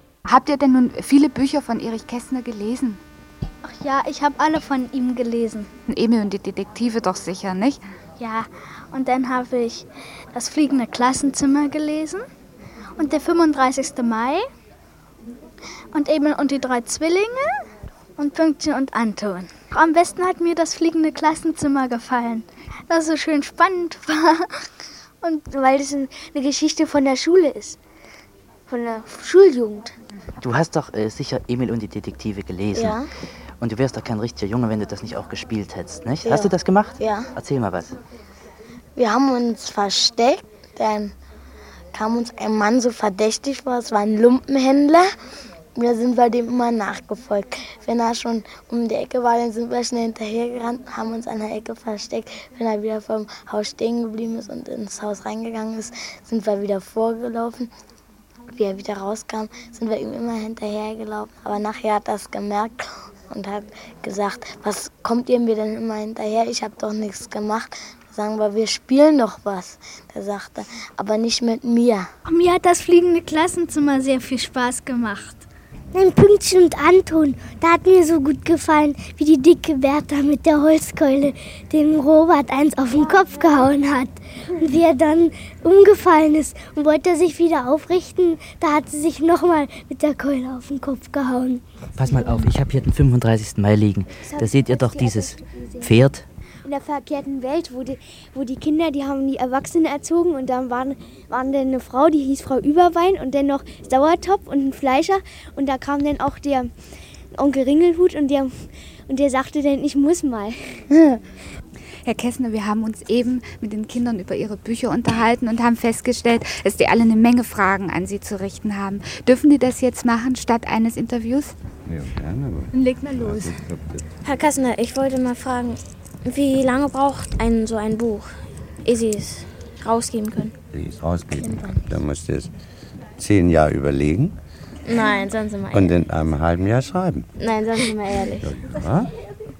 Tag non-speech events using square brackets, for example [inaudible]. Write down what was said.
Habt ihr denn nun viele Bücher von Erich Kästner gelesen? Ach ja, ich habe alle von ihm gelesen. Emil und die Detektive doch sicher, nicht? Ja, und dann habe ich Das fliegende Klassenzimmer gelesen und der 35. Mai und Emil und die drei Zwillinge und Pünktchen und Anton. Am besten hat mir das fliegende Klassenzimmer gefallen, das so schön spannend [laughs] war und weil es eine Geschichte von der Schule ist, von der Schuljugend. Du hast doch äh, sicher Emil und die Detektive gelesen. Ja. Und du wärst doch kein richtiger Junge, wenn du das nicht auch gespielt hättest, nicht? Ja. Hast du das gemacht? Ja. Erzähl mal was. Wir haben uns versteckt, dann kam uns ein Mann so verdächtig vor, es war ein Lumpenhändler. Wir sind bei dem immer nachgefolgt. Wenn er schon um die Ecke war, dann sind wir schnell hinterhergerannt, haben uns an der Ecke versteckt. Wenn er wieder vom Haus stehen geblieben ist und ins Haus reingegangen ist, sind wir wieder vorgelaufen. Wie er wieder rauskam, sind wir ihm immer hinterhergelaufen. Aber nachher hat er es gemerkt und hat gesagt, was kommt ihr mir denn immer hinterher? Ich habe doch nichts gemacht. Da sagen wir, wir spielen doch was. Da sagt er, aber nicht mit mir. Mir hat das fliegende Klassenzimmer sehr viel Spaß gemacht. Nein, Pünktchen und Anton. Da hat mir so gut gefallen, wie die dicke Bertha mit der Holzkeule dem Robert eins auf den Kopf gehauen hat. Und wie er dann umgefallen ist und wollte er sich wieder aufrichten, da hat sie sich nochmal mit der Keule auf den Kopf gehauen. Pass mal auf, ich habe hier den 35. Mai liegen. Da seht ihr doch dieses Pferd. In der verkehrten Welt, wo die, wo die Kinder, die haben die Erwachsenen erzogen und dann waren, waren dann eine Frau, die hieß Frau Überwein und dann noch Sauertopf und ein Fleischer und da kam dann auch der Onkel Ringelhut und der, und der sagte dann, ich muss mal. Herr Kästner, wir haben uns eben mit den Kindern über ihre Bücher unterhalten und haben festgestellt, dass die alle eine Menge Fragen an Sie zu richten haben. Dürfen die das jetzt machen statt eines Interviews? Ja, gerne. aber Dann legt mal los. ich glaub, das- Herr Kassner, ich wollte mal fragen, wie lange braucht ein so ein Buch, ehe Sie es rausgeben können? die es rausgeben kann. Da musst du es zehn Jahre überlegen Nein, seien Sie mal und ehrlich. in einem halben Jahr schreiben. Nein, seien Sie mal ehrlich. Ja,